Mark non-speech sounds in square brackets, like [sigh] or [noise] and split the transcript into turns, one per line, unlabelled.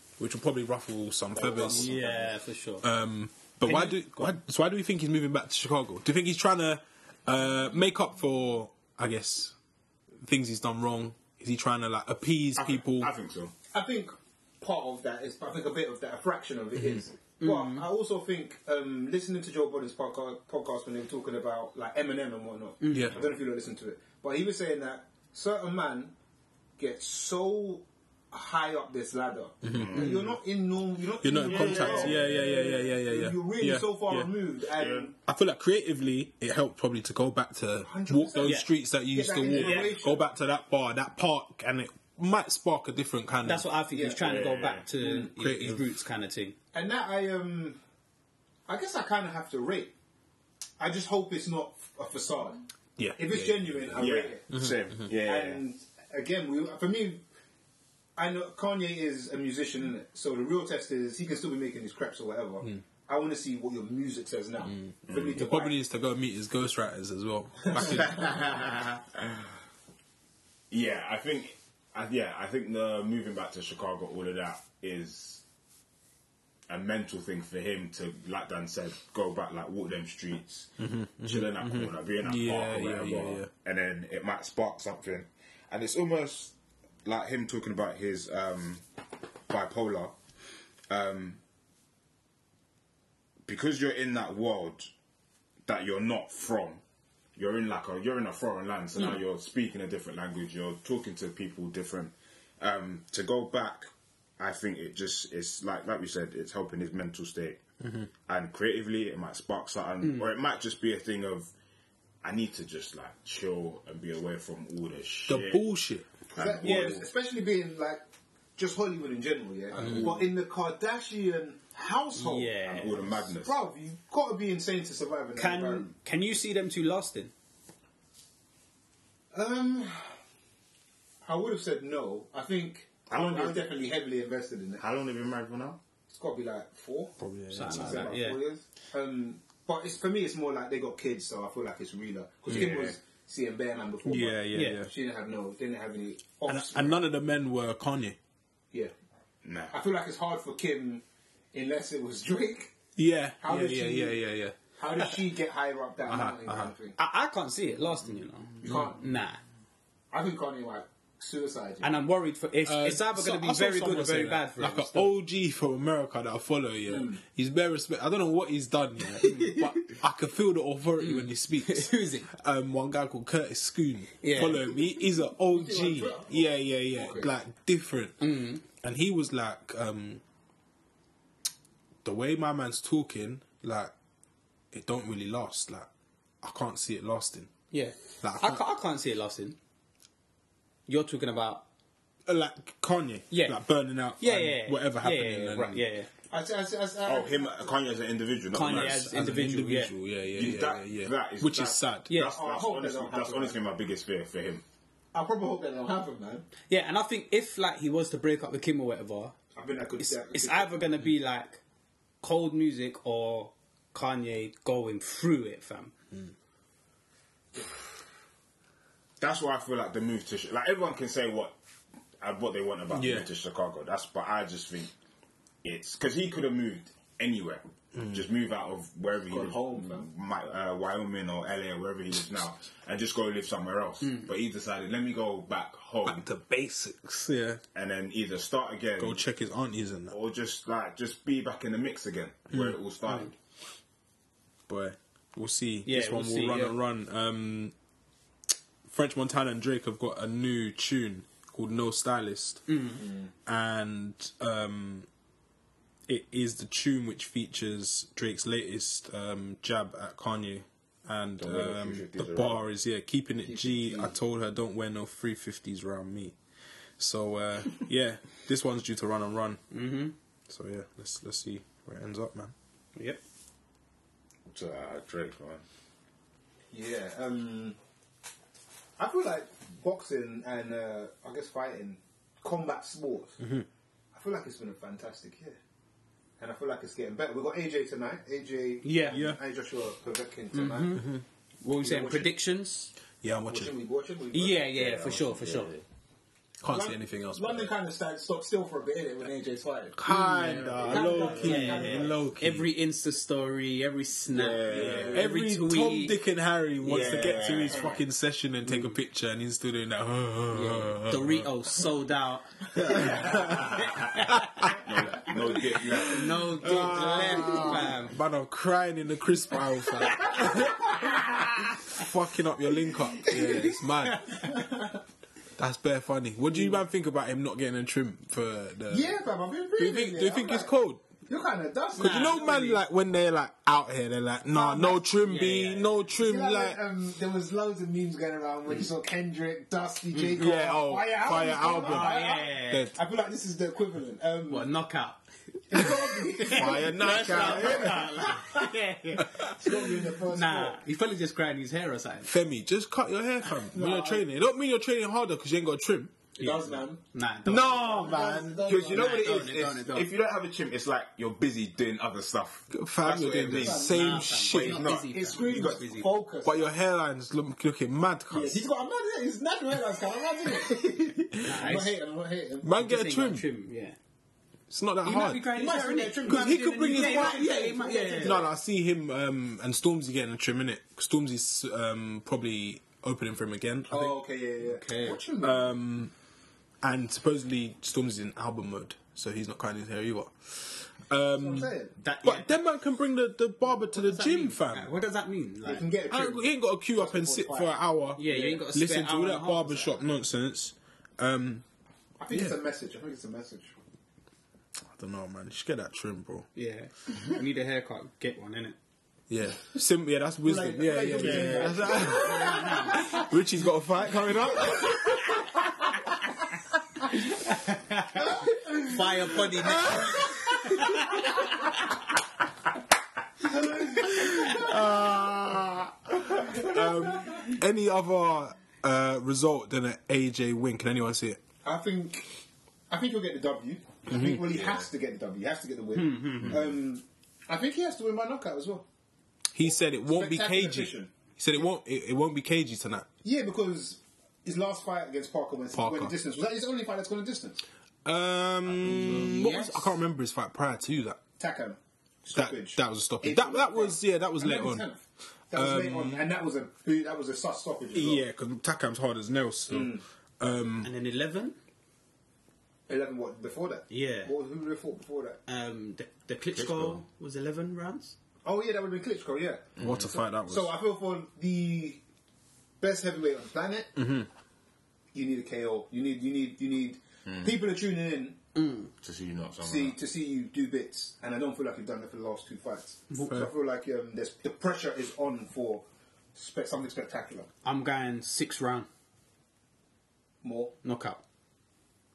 which will probably ruffle some feathers.
Yeah, for sure.
Um, but why do why, so? Why do we think he's moving back to Chicago? Do you think he's trying to uh, make up for, I guess, things he's done wrong? Is he trying to like appease
I thi-
people?
I think so.
I think part of that is, I think a bit of that, a fraction of it
Mm-hmm.
is. But I also think um, listening to Joe Budden's podcast, podcast when they were talking about like Eminem and whatnot.
Mm-hmm. Yeah.
I don't know if you lot listened to it, but he was saying that certain man gets so high up this ladder that you're not in norm. You're
Mm-hmm. You're
not,
not in
norm-
contact. Yeah, yeah, yeah, yeah, yeah, yeah. yeah.
You're really
Yeah,
so far
yeah.
removed, and
I feel like creatively it helped probably to go back to
100%.
walk those
Yeah.
streets that you
Get
used
that
to walk,
inspiration.
go back to that bar, that park, and it might spark a different kind
That's
of.
what I think. he's trying to go back to his,
Creative.
roots, kind of thing.
and that I um, I guess I kind of have to rate. I just hope it's not a facade.
yeah,
If it's
yeah,
genuine, I
Yeah,
rate it.
same. Yeah, yeah, yeah.
And again, we, for me, I know Kanye is a musician, is So the real test is he can still be making his craps or whatever. I want to see what your music says now. For me to
He probably
buy.
needs to go meet his ghostwriters as
[laughs]
well. Back in,
Yeah, I think, I, yeah, I think the moving back to Chicago, all of that is a mental thing for him to, like Dan said, go back, like walk them streets, chill in that corner, be in that
Mm-hmm, Yeah,
park or
yeah,
whatever,
yeah, yeah.
and then it might spark something. And it's almost like him talking about his um, bipolar. Um, because you're in that world that you're not from, you're in like a you're in a foreign land, so
Hmm.
now you're speaking a different language, you're talking to people different. Um, to go back, I think it just it's like like we said, it's helping his mental state,
Mm-hmm.
and creatively it might spark something,
Hmm.
or it might just be a thing of I need to just like chill and be away from all the
the
shit.
bullshit.
and
That-
all
yeah, especially being like just Hollywood in general, yeah. But in the Kardashian household,
Yeah.
and all the madness.
bro, you've got to be insane to survive in that
Can
environment.
can you see them two lasting?
Um, I would have said no. I think
How long
I'm
they-
definitely heavily invested in it.
How long have you been married for now?
It's got to be like four.
Something like
It's about
that, yeah.
four years. Um, but it's for me, it's more like they got kids, so I feel like it's realer. Because
Yeah.
Kim was seeing Bear Man before.
Yeah,
but
yeah,
Yeah.
yeah.
She didn't have no, didn't have any.
And,
Offspring.
and none of the men were Kanye.
yeah,
Nah.
I feel like it's hard for Kim, unless it was [laughs] Drake.
Yeah,
How
yeah,
did
yeah,
she-
yeah, yeah, yeah.
How did she get higher up that mountain?
uh-huh.
kind of thing?
I, I can't see it lasting, you know.
You can't.
Nah.
I think Kanye like suicide.
And I'm worried for it's,
Uh,
it's either
so-
going to
I
be
saw
very good
someone
or
say
very
that.
bad for
Like
him.
an OG from America that I follow, yeah.
Mm.
He's bare respect. I don't know what he's done,
[laughs]
yeah, but I can feel the authority when he speaks.
Who's Mm. it?
Um, one guy called Curtis Schoon.
Yeah.
Follow me. He's an OG. Yeah, yeah, yeah. Like different.
Mm.
And he was like, um, the way my man's talking, like, it don't really last. Like, I can't see it lasting.
Yeah.
Like, I
I,
can't-
can't, I can't see it lasting. You're talking about. um,
Uh, Like Kanye,
Yeah.
like burning out,
Yeah,
and
yeah, yeah.
whatever
Yeah, yeah,
happening,
yeah,
and-
right, yeah, yeah.
I, I, I, I,
Oh, him, Kanye as an individual. Not
Kanye
Nas.
as
as an
individual, yeah.
individual, yeah, yeah, yeah,
that,
yeah, yeah.
that is
which
is
is sad.
Yeah.
That's,
Oh, I
that's,
hope they
honestly,
don't have
that's
to.
honestly my biggest fear for him.
Oh.
I probably hope that don't happen, man.
Yeah, and I think if like he was to break up with Kim or whatever,
I think that could.
it's,
that could-
it's either going to be like cold music or Kanye going through it, fam.
That's why I feel like the move to Chi- like everyone can say what uh, what they want about
Yeah.
the move to Chicago. That's but I just think it's because he could have moved anywhere. Just move out of wherever he
Gone
lives,
home, man.
my, uh, Wyoming or LA or wherever he lives now, and just go live somewhere else. But he decided, let me go back home
Back to basics, yeah.
and then either start again
Go check his aunties and that,
or just like just be back in the mix again where it all started.
boy. We'll see.
Yeah,
this one
we'll
will
see,
run
yeah.
and run. Um, French Montana and Drake have got a new tune called No Stylist,
Mm.
and um, it is the tune which features Drake's latest um, jab at Kanye. And
wear no
um,
350s
the
around.
bar is yeah, keeping it G. I told her don't wear no three fifties around me. So
[laughs]
uh, yeah, this one's due to run and run. Mm-hmm. So yeah, let's let's see where it ends up, man.
Yep.
To uh, Drake, man.
Yeah, um, I feel like boxing and uh, I guess fighting, combat sports.
Mm-hmm.
I feel like it's been a fantastic year, and I feel like it's getting better. We've got AJ tonight. AJ,
Yeah.
Yeah. Mm-hmm.
AJ Joshua Povetkin tonight.
What were you saying?
watch it.
Predictions?
Yeah, I'm watching.
Watching, we watching, we
Yeah, yeah, for sure, for sure.
Can't see anything else.
London kind of stand, stopped still for a bit innit, when AJ's fighting.
Kinda low key,
Yeah, yeah.
low key.
Every Insta story, every snap, every,
Every
tweet.
Tom, Dick, and Harry wants to get to his
Yeah.
fucking session and take a picture, and he's still doing that.
Doritos sold out.
No, no dick left.
No dick left, fam.
[laughs] Man, I'm crying in the crisp aisle, fam. [laughs] Fucking up your link up. Yeah, it's mad. [laughs] That's bare funny. What do you man think about him not getting a trim for the?
Yeah, fam, I've been
Do you
reading
think?
it.
Do you
I'm
think it's
like,
cold?
You're kind of dust.
Because you know, man, like when they're like out here, they're like, nah, no trim, B, no trim,
Yeah,
like.
um, there was loads of memes going around when you saw Kendrick, Dusty, J. Cole,
yeah, oh, Fire
albums coming
album.
out, Fire
Oh,
album.
yeah.
Dead.
I feel like this is the equivalent. Um,
What, knockout?
[laughs] It's gotta [laughs] be- it's
Fire knockout.
yeah,
[laughs]
yeah.
gotta be in the first
Nah,
four.
he probably just grinding his hair or something.
Femi, just cut your hair, fam. When you're training, it don't mean you're training harder because you ain't got a trim.
It does, man.
Nah, don't.
No,
man.
Because you know
Nah,
what it
don't,
is?
it
It's-
don't, it don't.
If you don't have a chimp, it's like you're busy doing other stuff.
fam,
That's
you're
what it
doing the
means.
same
Nah, fam,
shit.
but he's
not.
busy,
It's
fam.
really
He's
got
not busy.
focus.
But your hairline's look, looking mad,
Yes,
cuz.
he's got a mad He's mad right now, so I'm not [laughs] hating him. I'm not
Nice.
hating. I'm not hating.
Man,
Just
get a
ain't got
trim.
yeah.
It's not that
He might be
hard.
grinding
He
his
might
hair,
be
innit?
trim.
Because he could bring his
Yeah, he
wife.
might- yeah, he might- yeah, yeah.
No, no, I see him um, and Stormzy getting a trim, innit? Stormzy's um, probably opening for him again, I think.
Oh, okay, yeah, yeah.
Okay.
What you mean?
And supposedly Stormzy's in album mode, so he's not cutting his hair either.
I'm
Um,
saying.
That-
but
yeah.
then man can bring the, the barber to the
What does that
gym,
mean?
fam.
Like, What does that mean?
You
Like,
can get a
I
trim.
ain't, he ain't got to queue up and sit for an hour.
Yeah, you ain't got to
listen
spare
to
hour
all
and a
that
half.
barbershop nonsense. Um,
I think it's
Yeah.
a message. I think it's a message.
I don't know, man. You should get that trim, bro.
Yeah, you need a haircut. Get one, innit?
Yeah, Sim- yeah, that's wisdom.
Like-
yeah,
like
yeah,
the
yeah, yeah.
wisdom.
That's right. Richie's got a fight coming up.
Fire body. next-
Any other uh, result than an AJ win? Can anyone see it?
I think I think he'll get the W. I think well he has to get the W. He has to get the win. Um, I think he has to win by knockout as well.
He said it won't be
Spectacular
cagey.
efficient.
He said it won't it, it won't be cagey tonight.
Yeah, because his last fight against Parker went,
Parker.
went a distance. Was that his only fight that's gone a distance?
Um, what was-
Yes.
I can't remember his fight prior to that.
Takan.
That,
Stoppage.
that was a stoppage.
It-
That that was yeah, that was
And
late
that was
on. Um,
tenth. That was late on, and that was a that was a sus stoppage. As well.
Yeah, because Takam's hard as nails. So.
And then 11,
eleven what before that?
Yeah.
What, who did they fought before that?
um, the, the Klitschko,
Klitschko.
was 11 rounds.
Oh yeah, that would have been Klitschko. Yeah.
Mm-hmm. What a fight that was.
So I feel for the best heavyweight on the planet,
Mm-hmm.
you need a KO. You need you need you need
Mm.
people are tuning in
to see you not
to see
somewhere.
to see you do bits, and I don't feel like you've done it for the last two fights. So I feel like um, there's, the pressure is on for spe- something spectacular.
I'm going six round
More,
[laughs] knockout.